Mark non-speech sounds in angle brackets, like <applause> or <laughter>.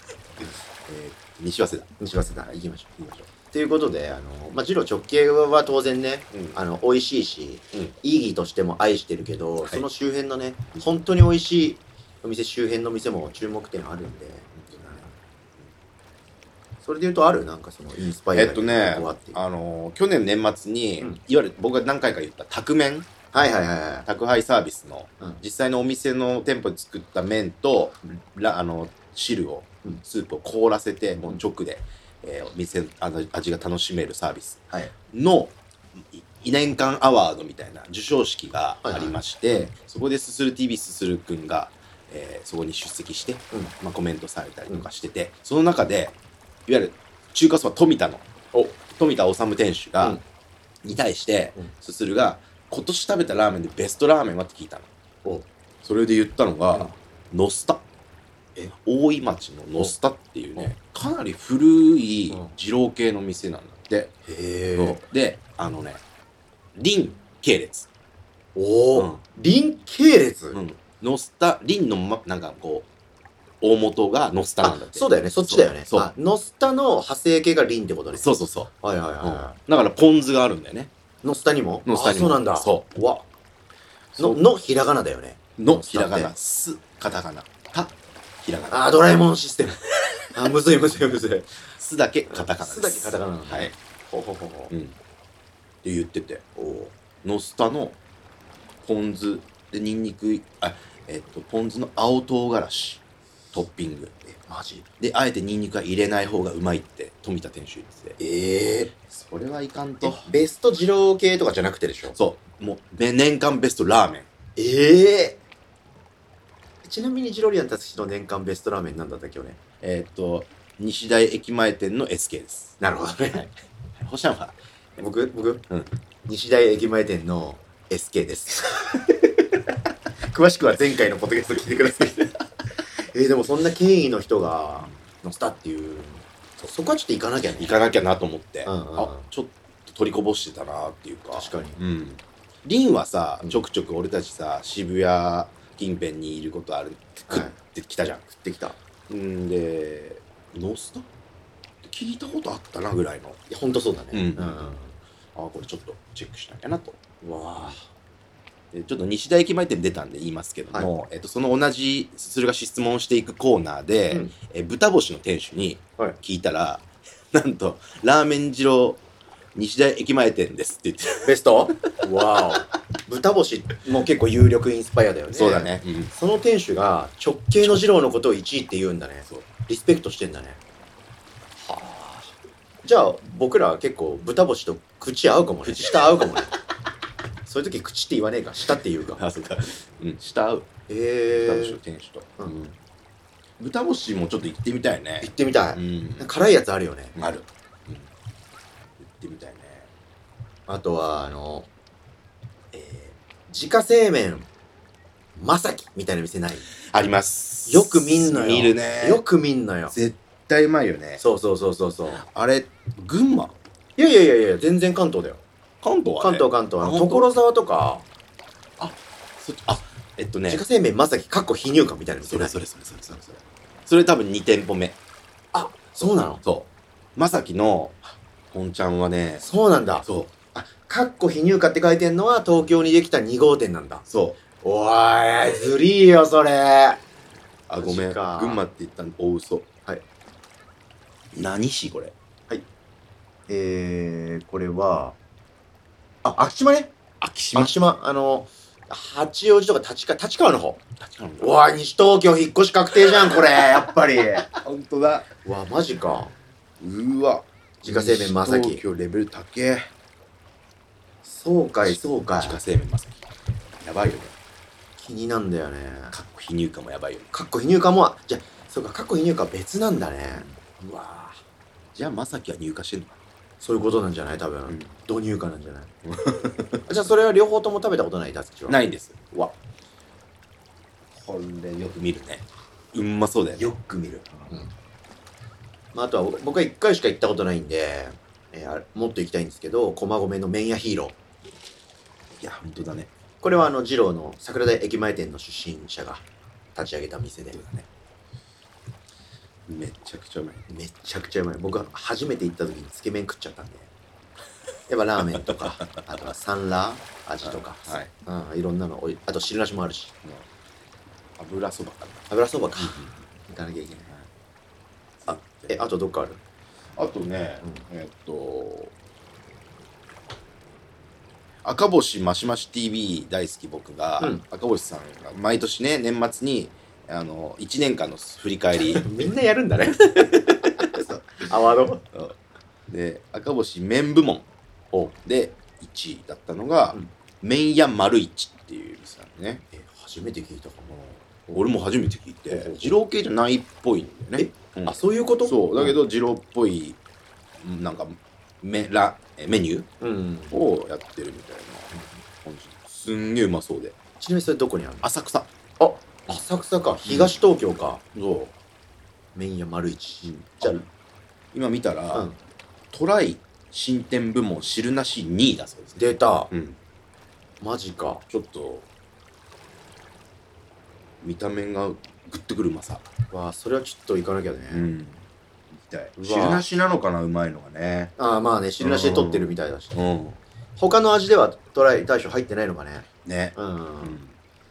西早稲田西早稲田行きましょう行きましょということであの、まあ、ジロー直径は当然ねう、うんあの美味しいし、うん意義としても愛してるけど、はいその周辺のね本当に美味しいお店周辺の店も注目点あるんで、それで言うとあるなんかそのインスパイアえっとねここはってい、うあのー去年年末に、うんいわゆる僕が何回か言った宅麺はいはいはいはい宅配サービスの、うん実際のお店の店舗で作った麺と、うんらあの汁を、うんスープを凍らせてもう直で、えーお店のあの味が楽しめるサービスはいのい年間アワードみたいな授賞式がありまして、そこですする TV すするくんが、えーそこに出席して、うんまあ、コメントされたりとかしてて、その中でいわゆる中華そば富田のお富田治店主が、うんに対してうんすするが今年食べたラーメンでベストラーメンはって聞いたのおそれで言ったのが、ノスタえ大井町のノスタっていうね、かなり古い二郎系の店なんだって、へそうえ。であのね林系列、おうおん。輪系列うん、ノスタ林の、ま、なんかこう大元がノスタなんだあっ、てそうだよね。そっちだよね。そうあノスタの派生系が輪ってことね。そうそうそうはいはいうんはだからポン酢があるんだよねい。ノスタにもノスタにもあそうなんだ。。そうわ。の、ののひらがなだよね。のひらがだっなすカタカナたひらがなあー、ドラえもんシステム。あー、むずいむずいむずい。すだけカタカナですすだけカタカナなんだはいっほほほほ。て言ってておお。ノスタのポン酢でニンニクあえっとポン酢の青唐辛子トッピングマジであえてニンニクは入れない方がうまいって富田店主言っててええ。それはいかんえとベスト二郎系とかじゃなくてでしょそうもうね年間ベストラーメンええちなみにジロリアンたちの年間ベストラーメンなんだったっけね。えっと西大駅前店の SK ですなるほどね。星山は僕、僕、うん西大駅前店の SK <laughs> です。詳しくは前回のポッドキャスト聞いてください。えー、でもそんな権威の人が乗せたっていう、そそこはちょっと行かなきゃね。行かなきゃなと思って、うんうんうんあちょっと取りこぼしてたなっていうか確かに。うんリンはさうんちょくちょく俺たちさ渋谷近辺にいることある食ってきたじゃん、食ってきた。いうんでノースタって聞いたことあったなぐらいのや、ほんとそうだね。うんうんあこれちょっとチェックしなきゃなとうんわあでちょっと西大駅前店出たんで言いますけども、えっと、その同じそれが質問していくコーナーで、うんえ豚星の店主にはい聞いたら、なんとラーメン二郎西大駅前店ですって言ってベストわお。豚星も結構有力インスパイアだよね。そうだ。ね、その店主が直系の二郎のことを1位って言うんだねそう。リスペクトしてんだね。はあ。じゃあ僕らは結構豚星と口合うかもね。舌合うかもね。 <laughs> そういう時口って言わねえか、舌って言うか。あそうかうん下合うええ豚星のー。店主と、うんうん豚星もちょっと行ってみたいね行ってみたい。ん辛いやつあるよね。ある、うん行ってみたいねあとは、あの、えー、自家製麺、まさきみたいな店ない。ありますよく見んのよ。見るねよく見んのよ。絶対うまいよねそうそうそうそうそう。あれ群馬いやいやいやいや、全然関東だよ。関東は関ね東関東。ああの本当所沢とか、そっちあえっとね自家製麺まさき、かっこ非乳感みたいな店そなれい。それそれそれそれそれそれ多分2店舗目あ、そうなのそうまさきの本ちゃんはねそうなんだ。そうかっこ非乳化って書いてんのは東京にできた2号店なんだ。そうおーい、ずりーよ、それ。ああごマめんジ群か馬って言ったの大嘘はい何市これえー、これは、あ、秋島ね。秋島秋島、あの、八王子とか立川、立川の方。立川のうわー、西東京引っ越し確定じゃん、こ <laughs> れ。やっぱり。本当だうわ、マジか。うわ自家製麺まさき東京レベル高えそうかい、そうか自家い。製麺まさきやばいよね気になんだよね。かっこ皮乳化もやばいよねかっこ非乳化も、じゃあ、そうか、かっこ非乳化は別なんだね。うわーじゃあまさきは入荷してんのかそういうことなんじゃない多分。うん導入かなんじゃない <laughs> じゃあそれは両方とも食べたことないダツキはないんですうわこれよく見るねうんまそうだよねよく見る、まあ、あとは僕僕は1回しか行ったことないんで、えーあれもっと行きたいんですけど駒込の麺屋ヒーローいや本当だねこれはあの二郎の桜台駅前店の出身者が立ち上げた店で本当だねめちゃくちゃうまいめっちゃくちゃうまい僕は初めて行った時につけ麺食っちゃったんでやっぱラーメンと <laughs> かあとはサンラー味とか、はいうん、いろんなのおいあと汁なしもあるしもう油そばかな油そばか行かなきゃいけないあえあとどっかあるあとね、えっと赤星マシマシ TV 大好き僕が、うん赤星さんが毎年ね年末にあの1年間の振り返りみんなやるんだ <laughs> ね。アワード。で赤星麺部門おで1位だったのが、うん麺屋丸一っていう店なんでねえ、初めて聞いたか俺も初めて聞いほうて二郎系じゃないっぽいんだよねうんあ、そういうことそうだけ、ど二郎っぽいうんなんかメラえメニュうん。ーをやってるみたいな感じすんげえうまそうでちなみにそれどこにあるの浅草あ浅草か、東東京か。そう。麺屋丸一。じゃ今見たら、あ、うん。トライ新店部門汁なし2位だそうですね出た。うんマジか。ちょっと見た目がグッとくるうまさわあ、それはちょっと行かなきゃね。ん痛いうわ汁なしなのかなうまいのがねああ、まあね、汁なしで取ってるみたいだし。うん他の味ではトライ大将入ってないのかね。ねうん。うんは